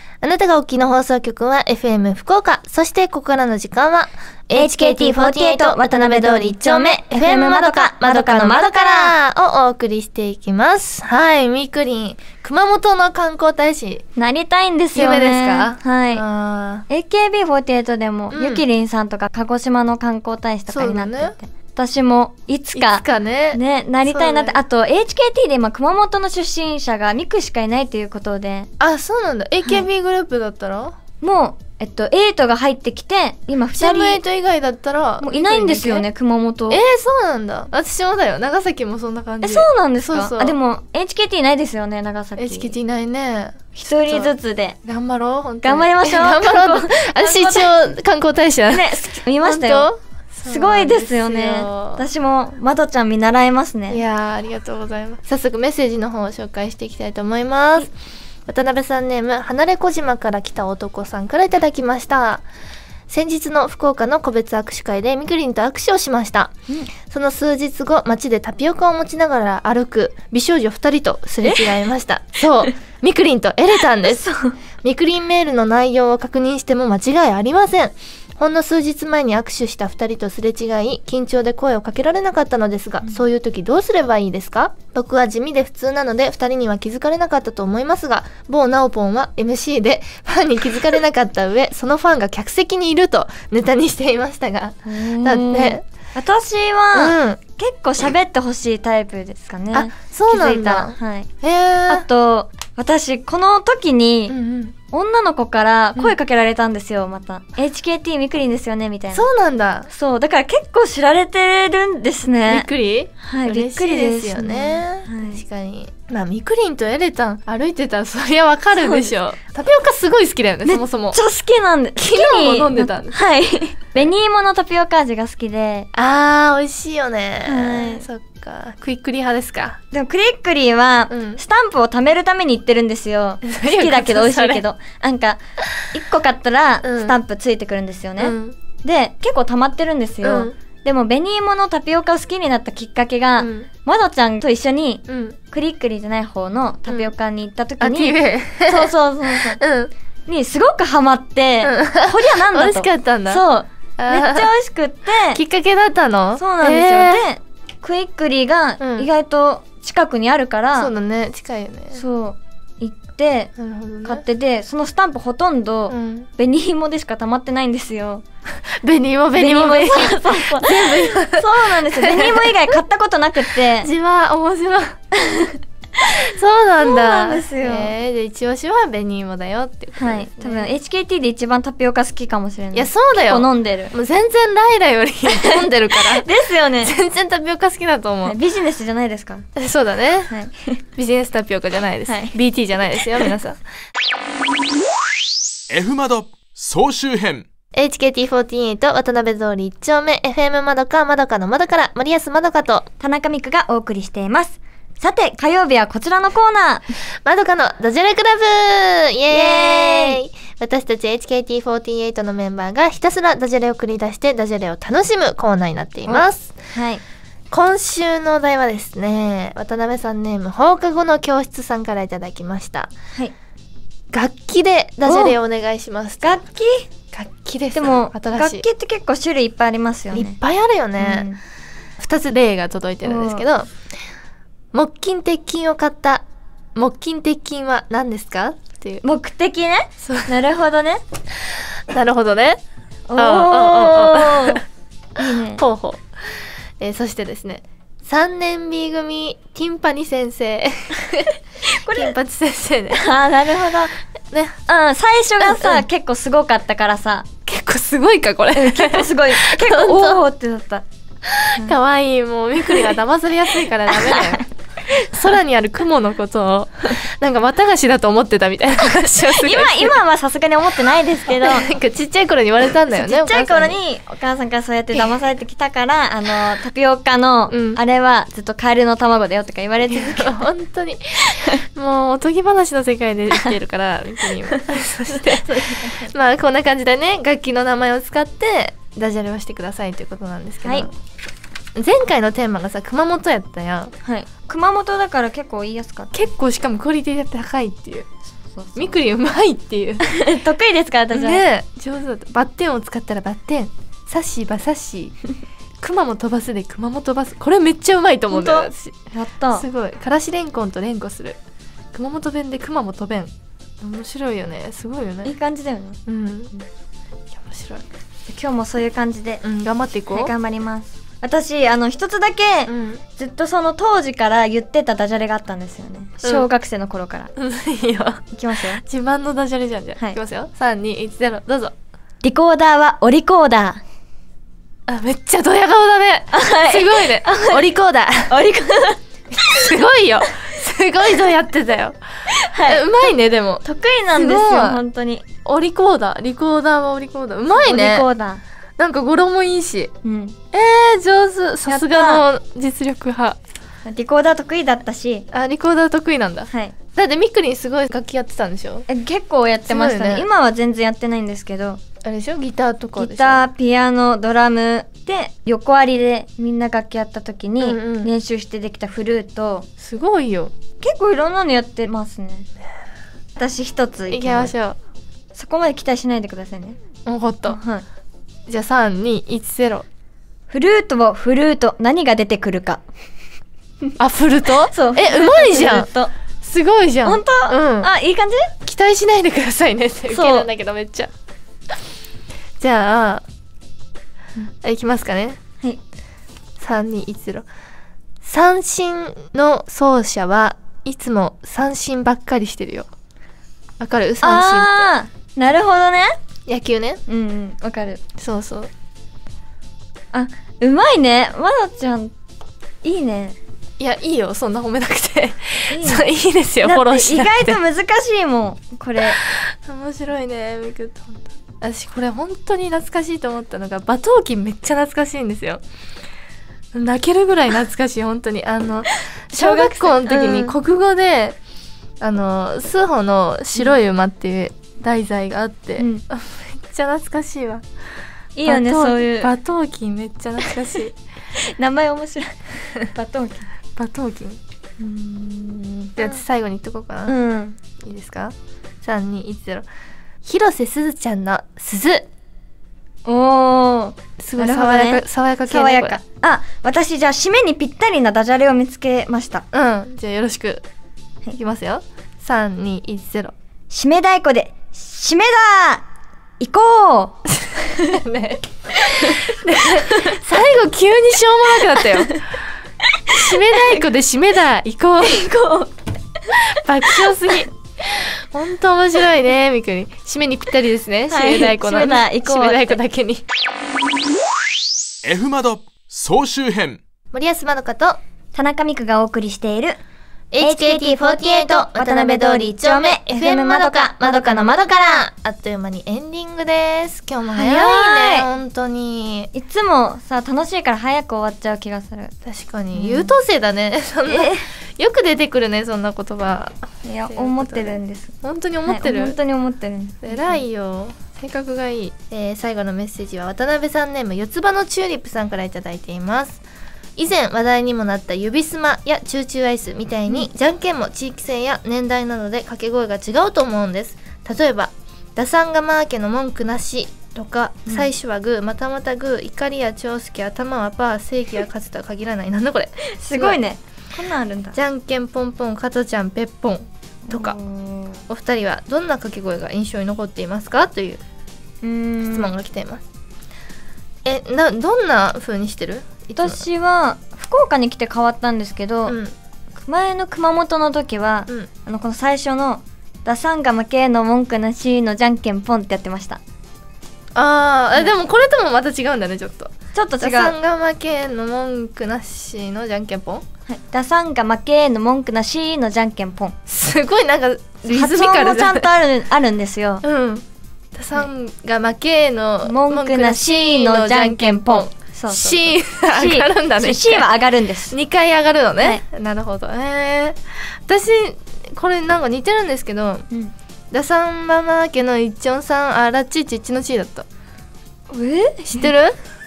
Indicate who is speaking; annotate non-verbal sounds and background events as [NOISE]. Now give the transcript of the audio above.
Speaker 1: あなたがお聞きの放送局は FM 福岡。そしてここからの時間は HKT48 渡辺通り1丁目 FM まどか、まどかの窓からをお送りしていきます。はい、みくりん。熊本の観光大使。
Speaker 2: なりたいんですよね
Speaker 1: 夢ですか？
Speaker 2: はい
Speaker 1: あ
Speaker 2: AKB48 でも、
Speaker 1: うん
Speaker 2: ゆきりんさんとか鹿児島の観光大使とかになってて、私もいつか
Speaker 1: ーいつかね。
Speaker 2: ね、なりたいなって、
Speaker 1: そう
Speaker 2: あと HKT で今熊本の出身者がミクしかいないということで。
Speaker 1: あ、そうなんだ。AKB グループだったら、
Speaker 2: もう、えっと、8が入ってきて今
Speaker 1: チーム
Speaker 2: 2人
Speaker 1: 8以外だったら、
Speaker 2: もういないんですよね熊本。
Speaker 1: えー、そうなんだ。私もだよ。長崎もそんな感じ。
Speaker 2: えそうなんですか？
Speaker 1: そうそう。
Speaker 2: あでも HKT いないですよね長崎。
Speaker 1: HKT いないね。
Speaker 2: 一人ずつで。
Speaker 1: 頑張ろう、本当に。
Speaker 2: 頑張りましょう。
Speaker 1: 頑張ろう。[LAUGHS] 私一応観光大使だね。
Speaker 2: ね見ましたよすごいですよね。私もまどちゃん見習います
Speaker 1: い
Speaker 2: ね
Speaker 1: やーありがとうございます。早速メッセージの方を紹介していきたいと思います、渡辺さんネーム離れ小島から来た男さんからいただきました。先日の福岡の個別握手会でみくりんと握手をしました、その数日後街でタピオカを持ちながら歩く美少女2人とすれ違いました。そう。みくりんとエレタンです。[LAUGHS] みくりんメールの内容を確認しても間違いありませんほんの数日前に握手した2人とすれ違い緊張で声をかけられなかったのですが、そういう時どうすればいいですか？僕は地味で普通なので2人には気づかれなかったと思いますが某ナオポンは MC でファンに気づかれなかった上 [LAUGHS] そのファンが客席にいるとネタにしていましたが。だって
Speaker 2: 私
Speaker 1: う
Speaker 2: は、
Speaker 1: ん。
Speaker 2: 結構喋ってほしいタイプですかね。
Speaker 1: あそうなんだ。
Speaker 2: 気づいたら。はい。
Speaker 1: へえ
Speaker 2: あと私この時に、女の子から声かけられたんですよ、また。HKT みくりんですよねみたいな。
Speaker 1: そうなんだ。
Speaker 2: そうだから結構知られてるんです
Speaker 1: びっ
Speaker 2: ね
Speaker 1: くり？
Speaker 2: はいびっくりで
Speaker 1: ですすよね、
Speaker 2: はい。
Speaker 1: 確かに。まあみくりんとエレタン歩いてたらそりゃわかるでしょ。タピオカすごい好きだよねそもそも。
Speaker 2: めっちゃ好きなんで
Speaker 1: 昨日も飲んでたんです
Speaker 2: はい。紅芋のタピオカ味が好きで。
Speaker 1: あー美味しいよね、
Speaker 2: はい。
Speaker 1: そっかクイックリ派ですか？
Speaker 2: でもクリックリーは
Speaker 1: うん。
Speaker 2: スタンプを貯めるために行ってるんですよ、[LAUGHS]
Speaker 1: う
Speaker 2: 好きだけど美味しいけ
Speaker 1: そ
Speaker 2: どなんか1個買ったら
Speaker 1: うん。
Speaker 2: スタンプついてくるんですよね、
Speaker 1: うん。
Speaker 2: で結構溜まってるんですよ、
Speaker 1: うん。
Speaker 2: でも紅芋のタピオカを好きになったきっかけが、
Speaker 1: うん。
Speaker 2: まどちゃんと一緒に
Speaker 1: うん。
Speaker 2: クリックリーじゃない方のタピオカに行った時
Speaker 1: あ
Speaker 2: に、
Speaker 1: TV
Speaker 2: そうそうそうそう。[LAUGHS]
Speaker 1: うん。
Speaker 2: にすごくハマって、
Speaker 1: うん。
Speaker 2: こりゃなんだと。[LAUGHS]
Speaker 1: 美味しかったんだ。
Speaker 2: そう。めっちゃ美味しくって。
Speaker 1: きっかけだったの？
Speaker 2: そうなんですよ、でクイックリーが
Speaker 1: うん。
Speaker 2: 意外と近くにあるから、
Speaker 1: そうだね。近いよね。
Speaker 2: そう行って買っててそのスタンプほとんど
Speaker 1: うん。
Speaker 2: 紅芋でしか溜まってないんですよ。
Speaker 1: 紅芋紅芋紅芋
Speaker 2: そうそうそう。[LAUGHS] そうなんですよ。紅芋以外買ったことなくって。[LAUGHS]
Speaker 1: 自慢面白い [LAUGHS] そうなんだ。
Speaker 2: そうなんですよ。
Speaker 1: えー、で一押しは紅芋だよってこと
Speaker 2: はい
Speaker 1: ですね。
Speaker 2: 多分 HKT で一番タピオカ好きかもしれない。
Speaker 1: いやそうだよ。
Speaker 2: 飲んでる。
Speaker 1: もう全然ライラより [LAUGHS] 飲んでるから。[LAUGHS]
Speaker 2: ですよね、
Speaker 1: 全然タピオカ好きだと思う、
Speaker 2: はいビジネスじゃないですか。
Speaker 1: そうだね。
Speaker 2: はい。
Speaker 1: ビジネスタピオカじゃないです、
Speaker 2: はい。
Speaker 1: BT じゃないですよ皆さん。
Speaker 3: F 窓総集編。
Speaker 1: HKT48 渡辺通り1丁目。FM まどかまどかのまどから森安まどかと。
Speaker 2: 田中美久がお送りしていますさて火曜日はこちらのコーナー [LAUGHS]
Speaker 1: まどかのダジャレクラブイエーイ私たち HKT48 のメンバーがひたすらダジャレを繰り出してダジャレを楽しむコーナーになっています。
Speaker 2: はい
Speaker 1: 今週のお題はですね、渡辺さんネーム放課後の教室さんからいただきました。
Speaker 2: はい
Speaker 1: 楽器でダジャレをお願いします。
Speaker 2: 楽器？
Speaker 1: 楽器です。
Speaker 2: でも
Speaker 1: 新しい。
Speaker 2: 楽器って結構種類いっぱいありますよ
Speaker 1: いっ
Speaker 2: ね
Speaker 1: ぱいあるよ
Speaker 2: う
Speaker 1: ね。
Speaker 2: ん
Speaker 1: 二、つ例が届いてるんですけど、木金鉄筋を買った。木金鉄筋は何ですか？っていう。
Speaker 2: 目的ね？なるほどね。
Speaker 1: なるほどね。[LAUGHS]
Speaker 2: お
Speaker 1: あ
Speaker 2: ーいいね。
Speaker 1: ほうほう。えーそしてですね、3年 B 組ティンパニ先生。[LAUGHS]
Speaker 2: これ
Speaker 1: ティンパチ先生ね。
Speaker 2: あーなるほど。
Speaker 1: ね、
Speaker 2: うん最初がさ、
Speaker 1: うんうん。
Speaker 2: 結構すごかったからさ。
Speaker 1: 結構すごいか、これ。
Speaker 2: 結構すごい。[LAUGHS] 結構おおってなった。
Speaker 1: かわいい。もう、みくりが騙されやすいからダメだよ。[LAUGHS] 空にある雲のことを、なんか綿菓子だと思ってたみたいな話をする。
Speaker 2: 今今はさすがに思ってないですけど [LAUGHS]
Speaker 1: なんかちっちゃい頃に言われたんだよね。
Speaker 2: ちっちゃい頃
Speaker 1: に。
Speaker 2: にお母さんからそうやって騙されてきたからあのタピオカの、
Speaker 1: うん
Speaker 2: あれはずっとカエルの卵だよとか言われてるけど
Speaker 1: 本当に。もう、おとぎ話の世界で生きてるから。[LAUGHS] そして、まあ、こんな感じでね、楽器の名前を使って、ダジャレをしてくださいということなんですけど、
Speaker 2: はい
Speaker 1: 前回のテーマがさ、熊本やったやん。
Speaker 2: はい。熊本だから結構言いやすかった。
Speaker 1: 結構しかもクオリティが高いっていう。
Speaker 2: そうそう。
Speaker 1: みくりうまいっていう。[LAUGHS]
Speaker 2: 得意ですか私は、
Speaker 1: ねえ上手だった。バッテンを使ったらバッテン。サッシーバサッシー。[LAUGHS] 熊も飛ばすで熊も飛ばす。これめっちゃうまいと思うんだよ、
Speaker 2: 本
Speaker 1: 私。
Speaker 2: やった。
Speaker 1: すごい。からしれんこんと連呼する。熊本弁で熊も飛べん面白いよね。すごいよ
Speaker 2: いい
Speaker 1: ね
Speaker 2: 感じだよね。
Speaker 1: うん。いや面白い。
Speaker 2: 今日もそういう感じで、
Speaker 1: うん頑張っていこう、
Speaker 2: はい、頑張ります私あの一つだけ、
Speaker 1: うん。
Speaker 2: ずっとその当時から言ってたダジャレがあったんですよね。小学生の頃から、
Speaker 1: うん。いいよ。
Speaker 2: いきますよ。
Speaker 1: 自慢のダジャレじゃんじゃあ、
Speaker 2: はい。
Speaker 1: い、きますよ。3210どうぞ。
Speaker 2: リコーダーはオリコーダー
Speaker 1: あめっちゃドヤ顔だね、
Speaker 2: はい。
Speaker 1: すごいね。[LAUGHS] お利口だ。
Speaker 2: オリコーダー
Speaker 1: すごいよ。すごいどやってたよ、
Speaker 2: はい。
Speaker 1: えうまいねでも。
Speaker 2: 得意なんですよ本当に。
Speaker 1: お利口だ。リコーダーはお利口だ。うまい
Speaker 2: オリ
Speaker 1: ね。
Speaker 2: コーダー
Speaker 1: なんか語呂もいいし。
Speaker 2: うん。
Speaker 1: えー、上手。さすがの実力派。
Speaker 2: リコーダー得意だったし。
Speaker 1: あリコーダー得意なんだ。
Speaker 2: はい。
Speaker 1: だってみっくりんすごい楽器やってたんでしょ？
Speaker 2: え結構やってましたね。
Speaker 1: ね。
Speaker 2: 今は全然やってないんですけど。
Speaker 1: あれでしょ？ギターとか
Speaker 2: ギターピアノドラムで横ありでみんな楽器やった時に
Speaker 1: うんうん。
Speaker 2: 練習してできたフルート、
Speaker 1: すごいよ。
Speaker 2: 結構いろんなのやってますね。私一つい
Speaker 1: いき
Speaker 2: きま
Speaker 1: しょ
Speaker 2: そこまで期待しないでくださいね。
Speaker 1: う分かった。
Speaker 2: はい
Speaker 1: じゃあ3210
Speaker 2: フルートをフルート何が出てくるか。
Speaker 1: あフルト？
Speaker 2: そう。
Speaker 1: えうまいじゃん。すごいじゃん。
Speaker 2: 本当、
Speaker 1: うん。
Speaker 2: あいい感じ？
Speaker 1: 期待しないでくださいね。って受けなんだけどめっちゃ。じゃあ、あいきますかね。
Speaker 2: はい。
Speaker 1: 3210三振の奏者はいつも三振ばっかりしてるよ。わかる？三振っ
Speaker 2: あーなるほどね。
Speaker 1: て野球ね。
Speaker 2: うんうんわかる。
Speaker 1: そうそう。
Speaker 2: あうまいね。まだちゃんいいね。
Speaker 1: いやいいよ。そんな褒めなくて。そういいですよ。フォローして
Speaker 2: 意外と難しいもんこれ。
Speaker 1: 面白いねみくって私これ本当に懐かしいと思ったのが馬頭琴めっちゃ懐かしいんですよ。泣けるぐらい懐かしい本当に。あの [LAUGHS] 小学校の時に国語で、あの数歩の白い馬っていう題材があって、
Speaker 2: うん。
Speaker 1: めっちゃ懐かしいわ。
Speaker 2: いいよね
Speaker 1: 馬頭
Speaker 2: そういう。
Speaker 1: 馬頭琴めっちゃ懐かしい。[LAUGHS]
Speaker 2: 名前面白い。バトン。キ
Speaker 1: 馬頭琴
Speaker 2: うん。
Speaker 1: じゃあ最後に言っとこうかな、
Speaker 2: うん。
Speaker 1: いいですか？3210広瀬すずちゃんの鈴。
Speaker 2: おー。
Speaker 1: すごい爽やか、爽やか系ね
Speaker 2: 爽やか。あ私じゃあ締めにぴったりなダジャレを見つけました。
Speaker 1: うん。じゃあよろしく。いきますよ。3210
Speaker 2: 締め太鼓で締めだ行こう。[LAUGHS]
Speaker 1: ね。ね最後急にしょうもなくなったよ。締め太鼓で締めだ行こう。行こう。爆笑すぎ。ほんと面白いねみくり締めにぴったりですね、
Speaker 2: はい。
Speaker 1: 締め太鼓の。
Speaker 2: 締めだ行こう
Speaker 1: 締め太鼓だけに。
Speaker 3: F マド総集編。
Speaker 1: 森保まどかと
Speaker 2: 田中美久がお送りしている
Speaker 1: HKT48 渡辺通り1丁目 FM まどかまどかの窓から。あっという間にエンディングです。今日も早いね
Speaker 2: 早い。
Speaker 1: 本当に。
Speaker 2: いつもさ楽しいから早く終わっちゃう気がする。
Speaker 1: 確かに。優等生だね、そんなよく出てくるねそんな言葉。
Speaker 2: いや思ってるんです。
Speaker 1: 本当に思ってる、
Speaker 2: はい本当に思ってるんです。
Speaker 1: 偉いよ。性格がいい、えー最後のメッセージは渡辺さんネーム四つ葉のチューリップさんから頂いています以前話題にもなった指スマやチューチューアイスみたいに、じゃんけんも地域性や年代などで掛け声が違うと思うんです。例えば「ダサンガマー家の文句なし」とか、
Speaker 2: うん。
Speaker 1: 最初はグーまたまたグー怒りや長介頭はパー正義は勝つとは限らない。なんだこれ。
Speaker 2: すごいね。こんなんあるんだ。
Speaker 1: じゃんけんポンポン加トちゃんペッポンとか。
Speaker 2: お
Speaker 1: 二人はどんな掛け声が印象に残っていますか？という質問が来ています、えなどんな風にしてる？
Speaker 2: 私は福岡に来て変わったんですけど、
Speaker 1: うん。
Speaker 2: 前の熊本の時は、
Speaker 1: うん。
Speaker 2: あのこの最初の「ダサンガ負けの文句なし」のじゃんけんポンってやってました。
Speaker 1: あー、えでもこれともまた違うんだねちょっと。
Speaker 2: ちょっと違う、
Speaker 1: さんが負けの文句なしのじゃんけんぽん
Speaker 2: はい、ダサンガ負けの文句なしのじゃんけんポン。
Speaker 1: すごいなんかリズ
Speaker 2: 発
Speaker 1: ミカル
Speaker 2: ちゃんとあるあるんですよ。
Speaker 1: うん。たさんが負けの
Speaker 2: 文句なしのじゃんけんポンそうそう
Speaker 1: C [LAUGHS] 上がるんだね。
Speaker 2: C は上がるんです。
Speaker 1: 2回上がるのね、なるほどえー、私これなんか似てるんですけど
Speaker 2: うん。
Speaker 1: ダサンママ家の一丁さんあらちちっちのちだった。
Speaker 2: え？
Speaker 1: 知ってる？